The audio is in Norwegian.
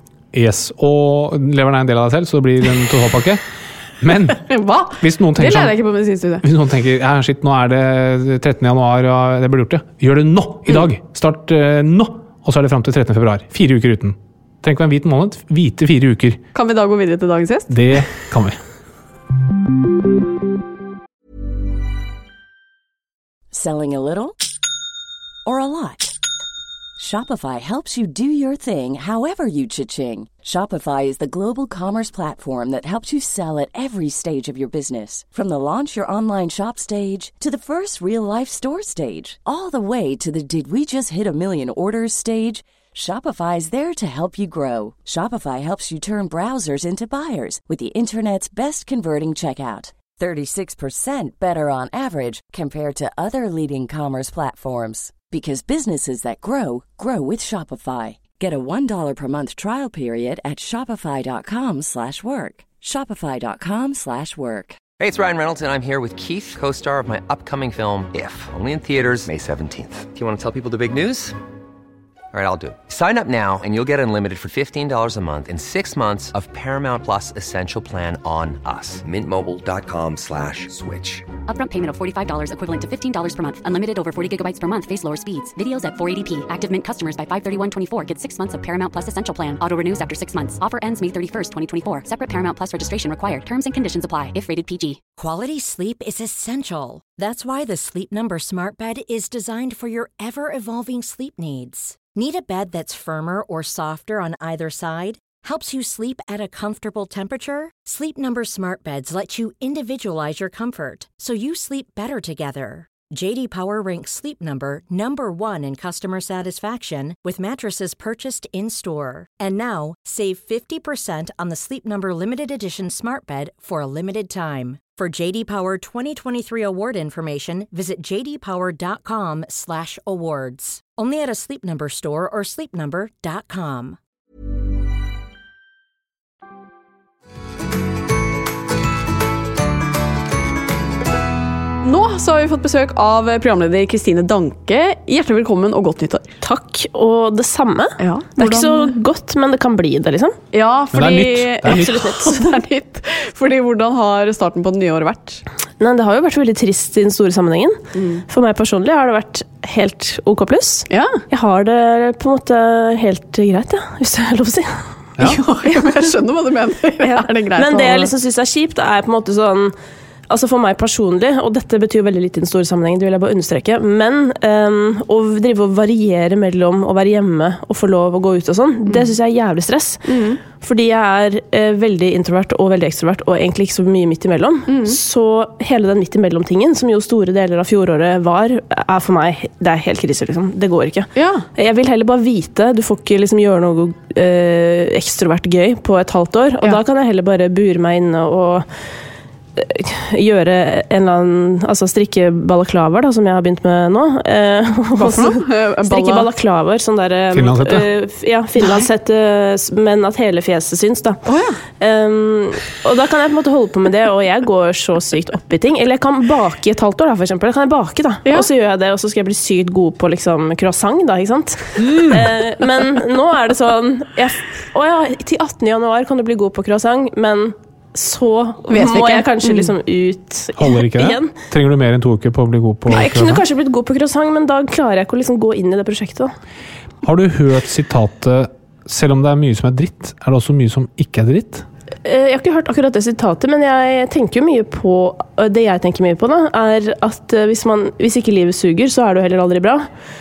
Yes. Og leveren er en del av deg selv, så det blir en totalpakke. Men Hva? hvis noen Det tenker lærer sånn jeg ikke på medisinstudiet. hvis noen tenker ja, shit, nå er det 13. januar og det burde gjort det, gjør det nå! I dag! Start uh, nå! Og så er det fram til 13. februar. Fire uker uten. Trenger på en hvit måned. Hvite fire uker. Kan vi da gå videre til dagens gjest? Det kan vi. Selling a little or a lot? Shopify helps you do your thing however you cha-ching. Shopify is the global commerce platform that helps you sell at every stage of your business. From the launch your online shop stage to the first real life store stage, all the way to the did we just hit a million orders stage. Shopify is there to help you grow. Shopify helps you turn browsers into buyers with the internet's best converting checkout. 36% better on average compared to other leading commerce platforms because businesses that grow grow with Shopify. Get a $1 per month trial period at shopify.com/work. slash work. shopify.com/work. Hey, it's Ryan Reynolds, and I'm here with Keith, co star of my upcoming film, If, only in theaters, May 17th. Do you want to tell people the big news? All right, I'll do it. Sign up now and you'll get unlimited for $15 a month and six months of Paramount Plus Essential Plan on us. Mintmobile.com slash switch. Upfront payment of $45 equivalent to $15 per month. Unlimited over 40 gigabytes per month. Face lower speeds. Videos at 480p. Active Mint customers by 531.24 get six months of Paramount Plus Essential Plan. Auto renews after six months. Offer ends May 31st, 2024. Separate Paramount Plus registration required. Terms and conditions apply if rated PG. Quality sleep is essential. That's why the Sleep Number Smart Bed is designed for your ever evolving sleep needs. Need a bed that's firmer or softer on either side? Helps you sleep at a comfortable temperature? Sleep Number Smart Beds let you individualize your comfort so you sleep better together. JD Power ranks Sleep Number number 1 in customer satisfaction with mattresses purchased in-store. And now, save 50% on the Sleep Number limited edition Smart Bed for a limited time. For JD Power 2023 award information, visit jdpower.com/awards. Only at a Sleep Number store or sleepnumber.com. Nå så har vi fått besøk av programleder Kristine Danke. Hjertelig velkommen og godt nyttår. Takk, og det samme. Ja, Det er ikke så godt, men det kan bli det, liksom. Ja, Men fordi det er nytt. Det er nytt. Absolutt det er nytt. Fordi hvordan har starten på det nye året vært? Nei, det har jo vært veldig trist i den store sammenhengen. Mm. For meg personlig har det vært helt OK pluss. Ja. Jeg har det på en måte helt greit, ja, hvis det er lov å si. Ja. ja, jeg skjønner hva du mener. Er det greit Men det jeg liksom syns er kjipt, er på en måte sånn Altså For meg personlig, og dette betyr veldig litt i den store sammenhengen, det vil jeg bare understreke, men um, å drive og variere mellom å være hjemme og få lov å gå ut og sånn, Mm. det syns jeg er jævlig stress. Fordi jeg er uh, veldig introvert og veldig ekstrovert, og egentlig ikke så mye midt imellom. Mm. Så hele den midt imellom-tingen, som jo store deler av fjoråret var, er for meg det er helt krise, liksom. Det går ikke. Ja. Jeg vil heller bare vite. Du får ikke liksom gjøre noe uh, ekstrovert gøy på et halvt år. Og Ja. da kan jeg heller bare bure meg inne og gjøre en eller annen Altså strikke balaklavaer, da, som jeg har begynt med nå. Eh, Hva for noe? Eh, Strikke balaklavaer, sånn der eh, Finlandshette? Uh, Ja, finlandshette, men at hele fjeset syns, da. Oh, ja. Um, og da kan jeg på en måte holde på med det, og jeg går så sykt opp i ting. Eller jeg kan bake i et halvt år, da, for eksempel. Da kan jeg bake, da. Ja. Og så gjør jeg det, og så skal jeg bli sykt god på liksom croissant, da, ikke sant. Mm. Uh, men nå er det sånn jeg, Å ja, til 18. januar kan du bli god på croissant, men så Vet må jeg kanskje Mm. liksom ut Holder ikke det? igjen. Trenger du mer enn to uker på å bli god på Jeg kunne kanskje blitt god på croissant, men da klarer jeg ikke å liksom gå inn i det prosjektet. da. Har du hørt sitatet 'selv om det er mye som er dritt, er det også mye som ikke er dritt'? Eh, Jeg har ikke hørt akkurat det sitatet, men jeg tenker jo mye på eh, Det jeg tenker mye på, da, er at eh, hvis, man, hvis ikke livet suger, så er det heller aldri bra.